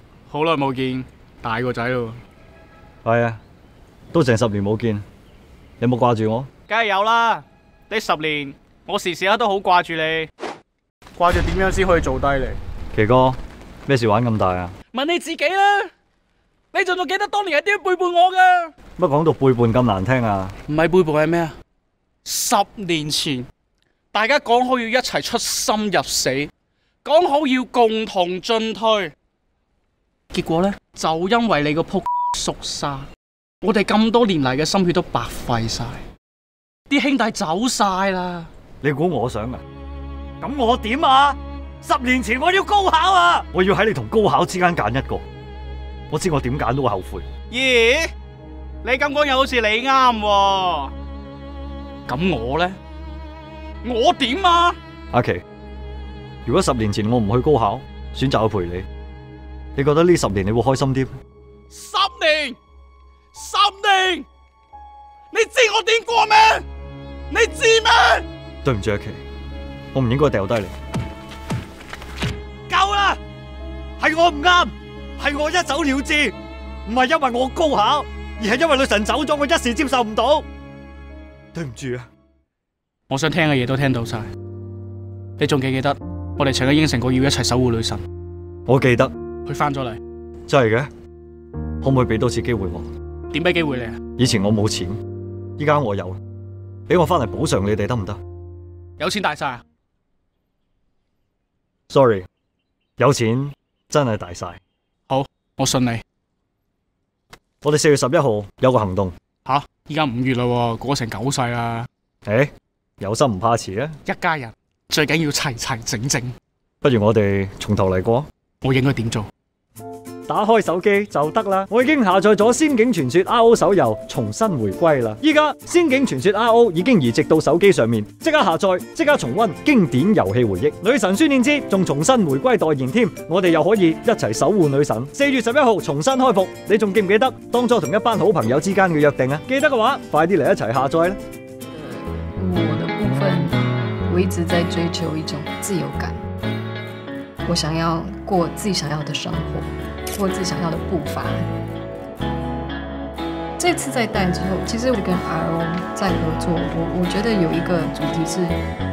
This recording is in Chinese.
好耐冇见，大个仔咯。系啊，都成十年冇见，有冇挂住我？梗系有啦，呢十年我时时刻都好挂住你，挂住点样先可以做低你？奇哥，咩事玩咁大啊？问你自己啦，你仲仲记得当年系点背叛我噶？乜讲到背叛咁难听啊？唔系背叛系咩啊？十年前，大家讲好要一齐出心入死。讲好要共同进退，结果呢，就因为你个扑熟沙，我哋咁多年嚟嘅心血都白费晒，啲兄弟走晒啦。你估我想啊？咁我点啊？十年前我要高考啊！我要喺你同高考之间拣一个，我知我点拣都会后悔。咦？你咁讲又好似你啱喎。咁我呢？我点啊？阿奇。如果十年前我唔去高考，选择去陪你，你觉得呢十年你会开心啲咩？三年，三年，你知我点过咩？你知咩？对唔住阿琪，我唔应该掉低你。够啦，系我唔啱，系我一走了之，唔系因为我高考，而系因为女神走咗，我一时接受唔到。对唔住啊，我想听嘅嘢都听到晒，你仲记唔记得？我哋曾经应承过要一齐守护女神，我记得佢翻咗嚟，真系嘅，可唔可以俾多次机会我？点俾机会你啊？以前我冇钱，依家我有，俾我翻嚟补偿你哋得唔得？有钱大晒啊！Sorry，有钱真系大晒。好，我信你。我哋四月十一号有个行动。吓，依家五月啦，过成九世啦。诶，有心唔怕迟啊！一家人。最紧要齐齐整整，不如我哋从头嚟过，我应该点做？打开手机就得啦，我已经下载咗《仙境传说 RO》手游，重新回归啦！依家《仙境传说 RO》已经移植到手机上面，即刻下载，即刻重温经典游戏回忆。女神孙燕姿仲重新回归代言添，我哋又可以一齐守护女神。四月十一号重新开服，你仲记唔记得当初同一班好朋友之间嘅约定啊？记得嘅话，快啲嚟一齐下载啦！我的部分。一直在追求一种自由感，我想要过自己想要的生活，过自己想要的步伐。这次再带之后，其实我跟 RO 在合作，我我觉得有一个主题是